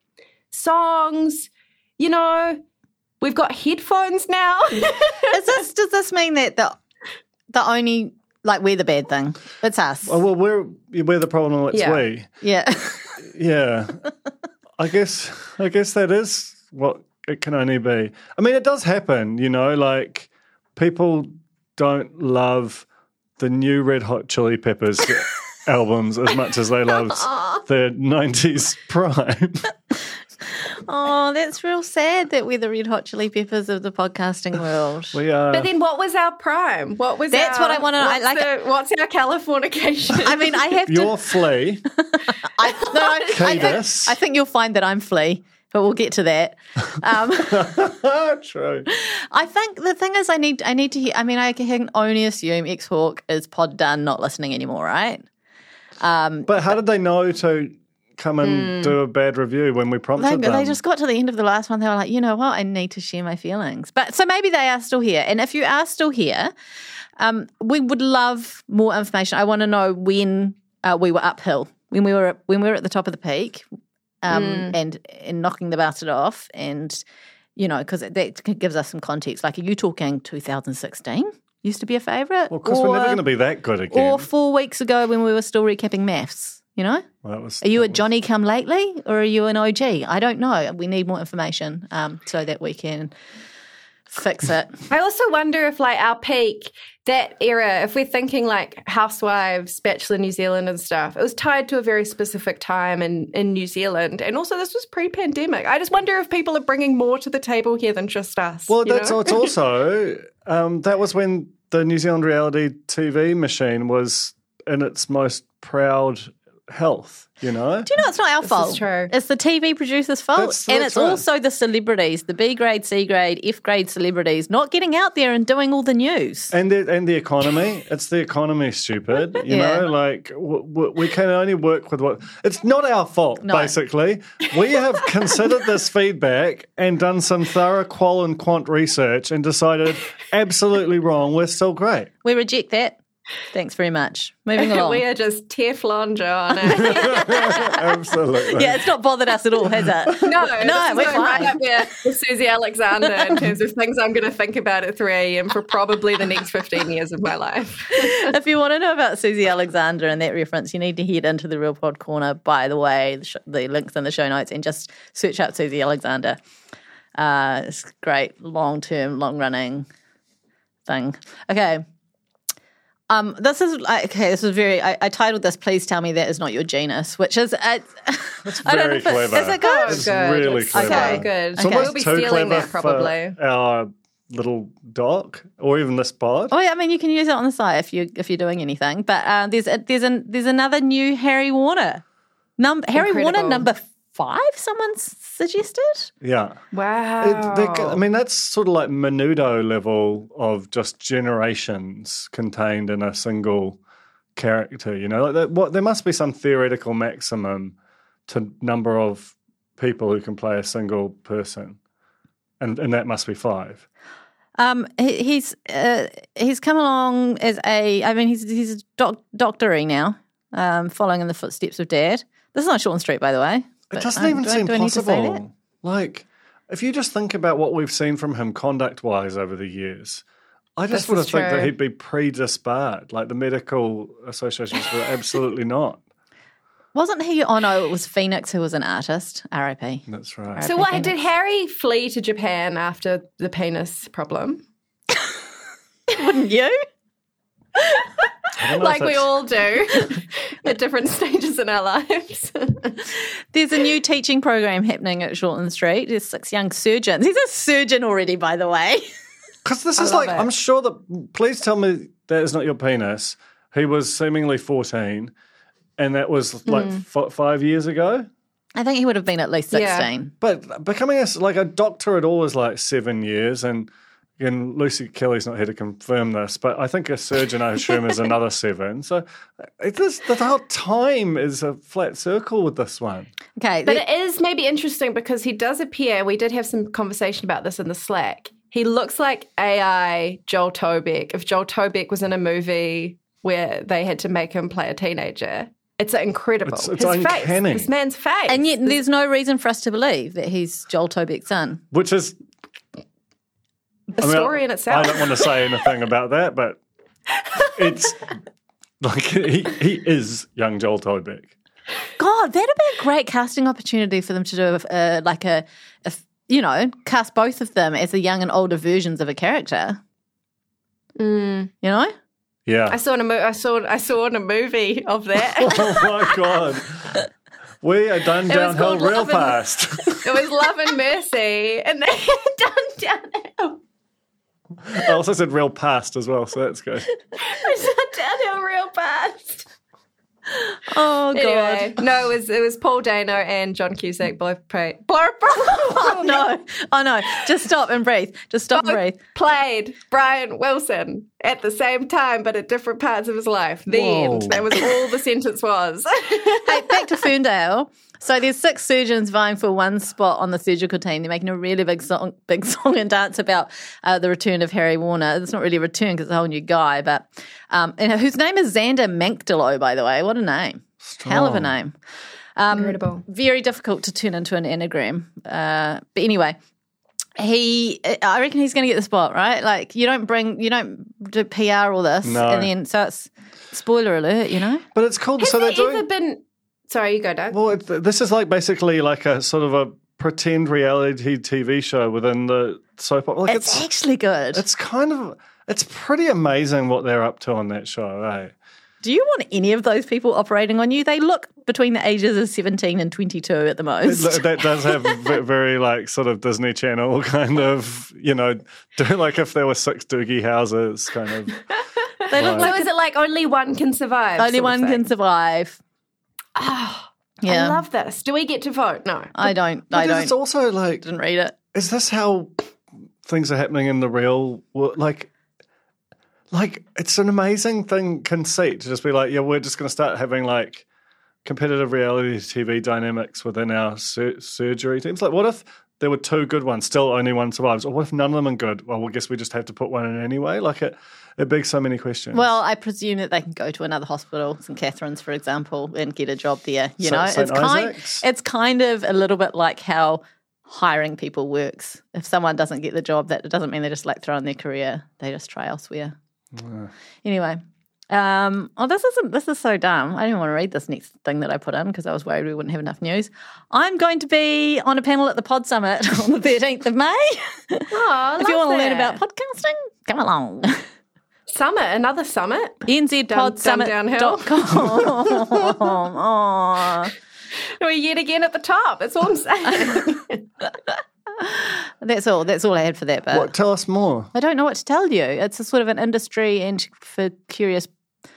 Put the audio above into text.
Songs, you know, we've got headphones now. Is this does this mean that the the only like we're the bad thing? It's us. Oh, well, we're, we're the problem, it's Yeah. we. yeah. Yeah. I guess I guess that is what it can only be. I mean it does happen, you know, like people don't love the new Red Hot Chili Peppers albums as much as they loved their 90s prime. oh, that's real sad that we're the red hot chili peppers of the podcasting world. we are but then, what was our prime? What was That's our- what I wanna know. I what's like the- what's our Californication? I mean, I have to. your flea, I, no, I, I, think, Cadus. I think you'll find that I'm flea, but we'll get to that. Um, True. I think the thing is, I need I need to hear. I mean, I can only assume X Hawk is pod done, not listening anymore, right? But how did they know to come and do a bad review when we prompted Hmm. They, them? they just got to the end of the last one. They were like, you know what? I need to share my feelings. But so maybe they are still here. And if you are still here, um, we would love more information. I want to know when uh, we were uphill, when we were when we were at the top of the peak, um, Mm. and and knocking the bastard off, and you know, because that gives us some context. Like, are you talking 2016? Used to be a favorite. well, because we're never Or- going to be that good again. or four weeks ago when we were still recapping maths. You know, Well, that was- are you a Johnny come lately or are you an OG? I don't know. We need more information um, so that we can fix it. I also wonder if, like, our peak, that era, if we're thinking like Housewives, Bachelor New Zealand and stuff, it was tied to a very specific time in, in New Zealand. And also, this was pre pandemic. I just wonder if people are bringing more to the table here than just us. Well, you that's know? it's also um, that was when the New Zealand reality TV machine was in its most proud health. You know, Do you know it's not our fault? true. It's the TV producer's fault. That's- and that's it's right. also the celebrities, the B grade, C grade, F grade celebrities not getting out there and doing all the news. and the, and the economy. it's the economy, stupid. You Yeah. know, like w- w- we can only work with what. It's not our fault. No. Basically, we have considered this feedback and done some thorough qual and quant research and decided absolutely wrong. We're still great. We reject that. Thanks very much. Moving along. we are just Teflon John. no, absolutely. yeah, it's not bothered us at all, has it? no, we're this is right fine. up there with Susie Alexander in terms of things I'm going to think about at 3 a.m. for probably the next 15 years of my life. if you want to know about Susie Alexander and that reference, you need to head into the Real Pod Corner, by the way, the, sh- the links in the show notes, and just search up Susie Alexander. Uh, it's great, long term, long running thing. Okay. Um, this is like- okay. This is very. I, I titled this. Please tell me that is not your genus, which is. It's, That's I don't know very if it's, clever. Is it good? It's really It's clever. so good. Okay. We'll be too stealing clever that probably. For our little doc, or even this pod. Oh, yeah, I mean, you can use it on the site if you if you're doing anything. But uh, there's a, there's an there's another new Harry Warner number. Harry Warner Incredible. number five. Someone s- suggested. Yeah, Wow. It- they ca- I mean that's sort of like Menudo level of just generations contained in a single character. You know, like that, what there must be some theoretical maximum to number of people who can play a single person, and and that must be five. Um, he, he's uh, he's come along as a. I mean, he's he's a doc, doctory now, um, following in the footsteps of Dad. This is not Shorten Street, by the way. It but, doesn't um, even do I- seem do I need to say that? possible. Like, if you just think about what we've seen from him conduct wise over the years, I just This would have is think that true. he'd be pre disbarred. Like, the medical associations were absolutely not. Wasn't he? Oh no, it was Phoenix who was an artist. R.I.P. That's right. So what did Harry flee to Japan after the penis problem? Wouldn't you? I don't know if Like we that's- all do at different stages in our lives. There's a new teaching program happening at Shorten Street. There's six young surgeons. He's a surgeon already, by the way. Because this is like, I'm sure that, please tell me that is not your penis He was seemingly 14, and that was like Mm. f- five years ago. I think he would have been at least Yeah. 16. But becoming a, like a doctor at all is like seven years, and again, Lucy Kelly's not here to confirm this, but I think a surgeon, I assume, is another seven. So it's just, the whole time is a flat circle with this one. Okay. But the- it is maybe interesting because he does appear. We did have some conversation about this in the Slack. He looks like AI Joel Tobeck. If Joel Tobeck was in a movie where they had to make him play a teenager, it's incredible. It's- it's His uncanny. face, this man's face, and yet there's no reason for us to believe that he's Joel Tobeck's son. Which is, a I mean, story in I itself. don't want to say anything about that, but it's like he, he is young Joel Tobeck. God, that'd be a great casting opportunity for them to do a, a, like a, a f- you know, cast both of them as the young and older versions of a character. You know? Yeah. I saw in a mo- I saw I saw in a movie of that. oh my God. We are done downhill called real Love and- fast. it was Love and Mercy, and they done downhill. I also said real past as well, so that's good. It's downhill real fast. Oh, God. Anyway, no, it was it was Paul Dano and John Cusack both play, both, both, No, oh no, just stop and breathe. Just stop and breathe. played Brian Wilson at the same time, but at different parts of his life. The Whoa. end. That was all the sentence was. Hey, back to Ferndale. So there's six surgeons vying for one spot on the surgical team. They're making a really big song, big song and dance about uh, the return of Harry Warner. It's not really a return because it's a whole new guy, but um, and whose name is Xander Mankdalo, by the way. What a name! Hell of a Strong. name. Um, Incredible. Very difficult to turn into an anagram. Uh, but anyway, he, I reckon he's going to get the spot, right? Like you don't bring, you don't do PR all this, No. and then so it's spoiler alert, you know. But it's cool. so Has they're there doing. ever been? Sorry, you go, Doug. Well, it, this is like basically like a sort of a pretend reality TV show within the soap opera. Like it's it's actually good. it's kind of it's pretty amazing what they're up to on that show, eh? right? Do you want any of those people operating on you? They look between the ages of 17 and 22 at the most. That that does have ve- very like sort of Disney Channel kind of you know do like if there were six Doogie houses kind of. they look Right. like so is it like only one can survive? only sort of one thing? can survive. yeah. I love this. Do we get to vote? No. I don't. I Because don't. it's also like didn't read it. is this how things are happening in the real world? Like, like it's an amazing thing conceit to just be like, yeah, we're just going to start having like competitive reality TV dynamics within our sur- surgery teams. Like, what if there were two good ones, still only one survives, or what if none of them are good? Well, I guess we just have to put one in anyway. Like, it it begs so many questions. Well, I presume that they can go to another hospital, St. Catherine's, for example, and get a job there. You Sa- know, St. it's kind. Isaac's? It's kind of a little bit like how hiring people works. If someone doesn't get the job, that doesn't mean they just like throw in their career. They just try elsewhere. Anyway. Um, oh, this isn't. This is so dumb. I didn't want to read this next thing that I put in because I was worried we wouldn't have enough news. I'm going to be on a panel at the Pod Summit on the 13th of May. Oh, if you love want to learn that. about podcasting, come along. summit, another summit. NZPodSummit.com. Aw. We're yet again at the top. That's all I'm saying. That's all. That's all I had for that bit. what, tell us more. I don't know what to tell you. It's a sort of an industry and for curious,